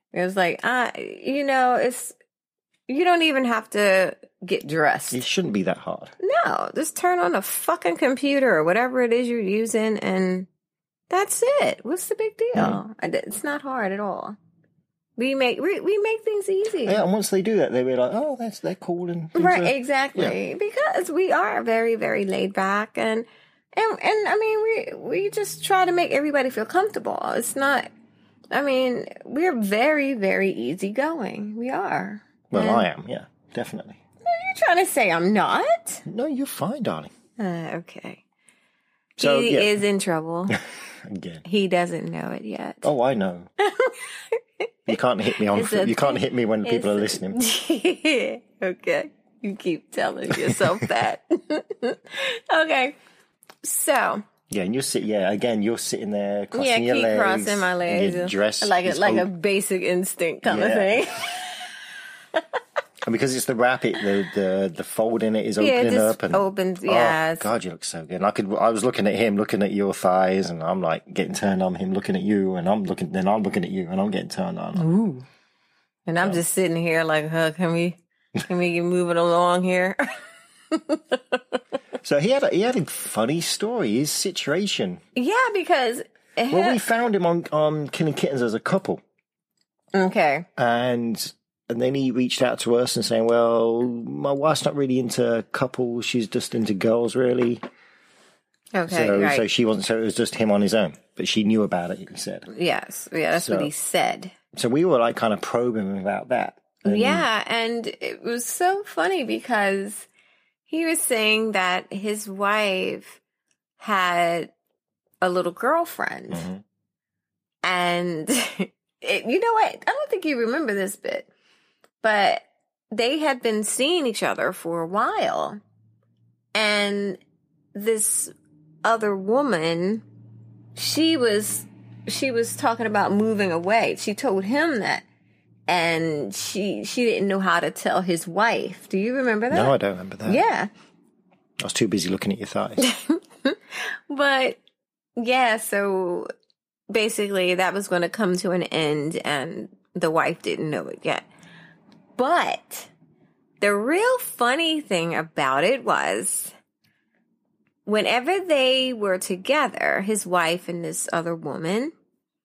It was like, uh, you know, it's you don't even have to get dressed. It shouldn't be that hard. No, just turn on a fucking computer or whatever it is you're using, and that's it. What's the big deal? I d- It's not hard at all. We make we, we make things easy. Yeah, and once they do that, they were like, "Oh, that's they're cool and things Right, are- exactly. Because we are very, very laid back and and and I mean we we just try to make everybody feel comfortable. It's not I mean, we're very, very easygoing. We are. Well, I am. Yeah, definitely. You're trying to say I'm not? No, you're fine, darling. Uh, okay. So he yeah, is in trouble. again. he doesn't know it yet. Oh, I know. you can't hit me on. It's a you can't hit me when people are It's- listening. okay. You keep telling yourself that. okay. So Yeah, and you're sitting. Yeah, again, you're sitting there crossing yeah, your keep legs. crossing my legs. Your dress like is a, like a open. basic instinct kind Yeah. of thing. And because it's the wrap, it the the, the fold in it is Yeah, it opening just up and opens, Oh, yes. God, you look so good. And I could. I was looking at him, looking at your thighs, and I'm like getting turned on. Him looking at you, and I'm looking. Then I'm looking at you, and I'm getting turned on. Ooh. And I'm just sitting here like, huh, can we can we get moving along here? So he had a, he had a funny story. His situation. yeah, because Well, we found him on on Killing Kittens as a couple, okay, and. And then he reached out to us and saying, "Well, my wife's not really into couples; she's just into girls, really." okay, So, right. so she wasn't. So it was just him on his own. But she knew about it. He said. yes, yeah, that's what So- he said. So we were like kind of probing him about that. And yeah, and it was so funny because he was saying that his wife had a little girlfriend, Mhm. and it, you know what? I don't think you remember this bit, but they had been seeing each other for a while, and this other woman, she was she was talking about moving away. She told him that and she she didn't know how to tell his wife. Do you remember that? No, I don't remember that. Yeah, I was too busy looking at your thighs. but yeah, so basically that was going to come to an end, and the wife didn't know it yet. But the real funny thing about it was. Whenever they were together, his wife and this other woman,